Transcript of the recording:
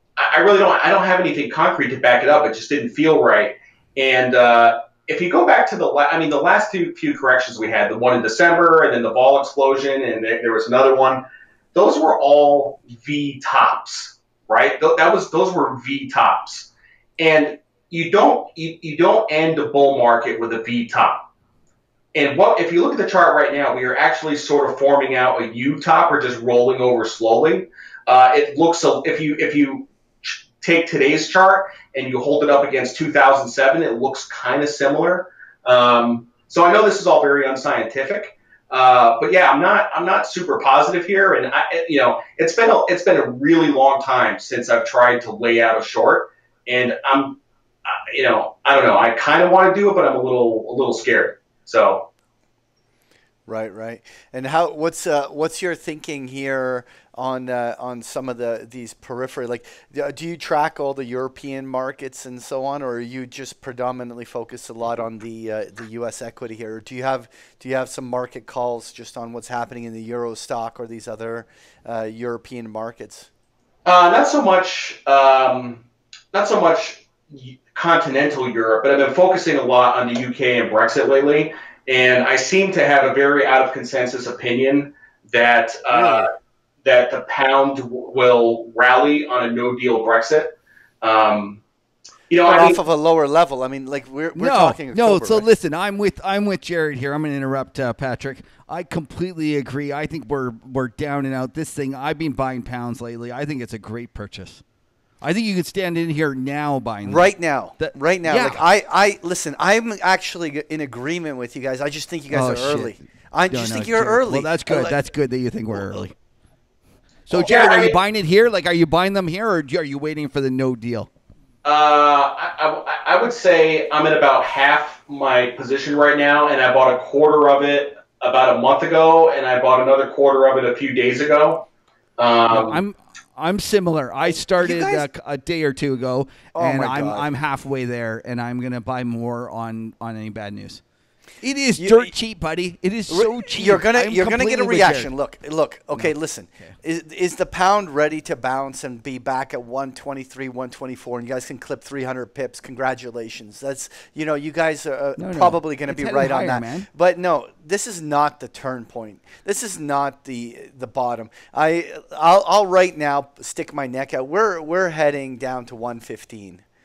I really don't. I don't have anything concrete to back it up. It just didn't feel right. And uh, if you go back to the, la- I mean, the last two few corrections we had, the one in December, and then the vol explosion, and there was another one. Those were all V tops, right? Th- that was those were V tops, and you don't you, you don't end a bull market with a V top. And what if you look at the chart right now, we are actually sort of forming out a U top or just rolling over slowly. Uh, it looks if you if you take today's chart and you hold it up against 2007, it looks kind of similar. Um, so I know this is all very unscientific, uh, but yeah, I'm not I'm not super positive here, and I, you know it's been a, it's been a really long time since I've tried to lay out a short, and I'm you know I don't know. I kind of want to do it, but I'm a little a little scared. So Right, right. And how? What's uh, what's your thinking here on uh, on some of the these periphery? Like, do you track all the European markets and so on, or are you just predominantly focused a lot on the uh, the U.S. equity here? Or do you have do you have some market calls just on what's happening in the euro stock or these other uh, European markets? Uh, not so much, um, not so much continental Europe, but I've been focusing a lot on the UK and Brexit lately, and I seem to have a very out of consensus opinion that uh, Really? that the pound w- will rally on a no deal Brexit. Um, you know, But I mean, off of a lower level. I mean, like we're we're no, talking. no. October, So right? listen, I'm with I'm with Jared here. I'm going to interrupt uh, Patrick. I completely agree. I think we're we're down and out. This thing, I've been buying pounds lately. I think it's a great purchase. I think you could stand in here now buying them. Right now, That- right now, yeah. like I, I listen. I'm actually in agreement with you guys. I just think you guys Oh, are shit. early. I No, just no, think you're Jared. early. Well, that's good. like- that's good that you think we're early. So, Yeah, Jared, I are you buying it here? Like, are you buying them here, or are you waiting for the no deal? Uh, I, I, I would say I'm at about half my position right now, and I bought a quarter of it about a month ago, and I bought another quarter of it a few days ago. Um, I'm I'm similar. I started guys- uh, a day or two ago, Oh and I'm I'm halfway there, and I'm gonna buy more on on any bad news. It is You- dirt cheap, buddy. It is so cheap. You're gonna I'm you're gonna get a reaction. Look, look. Okay, listen. Is is the pound ready to bounce and be back at 123, 124, and you guys can clip 300 pips? Congratulations. That's you know you guys are uh, No, no. probably going to be right on that. man. But no, this is not the turn point. This is not the the bottom. I I'll, I'll right now stick my neck out. We're we're heading down to 115.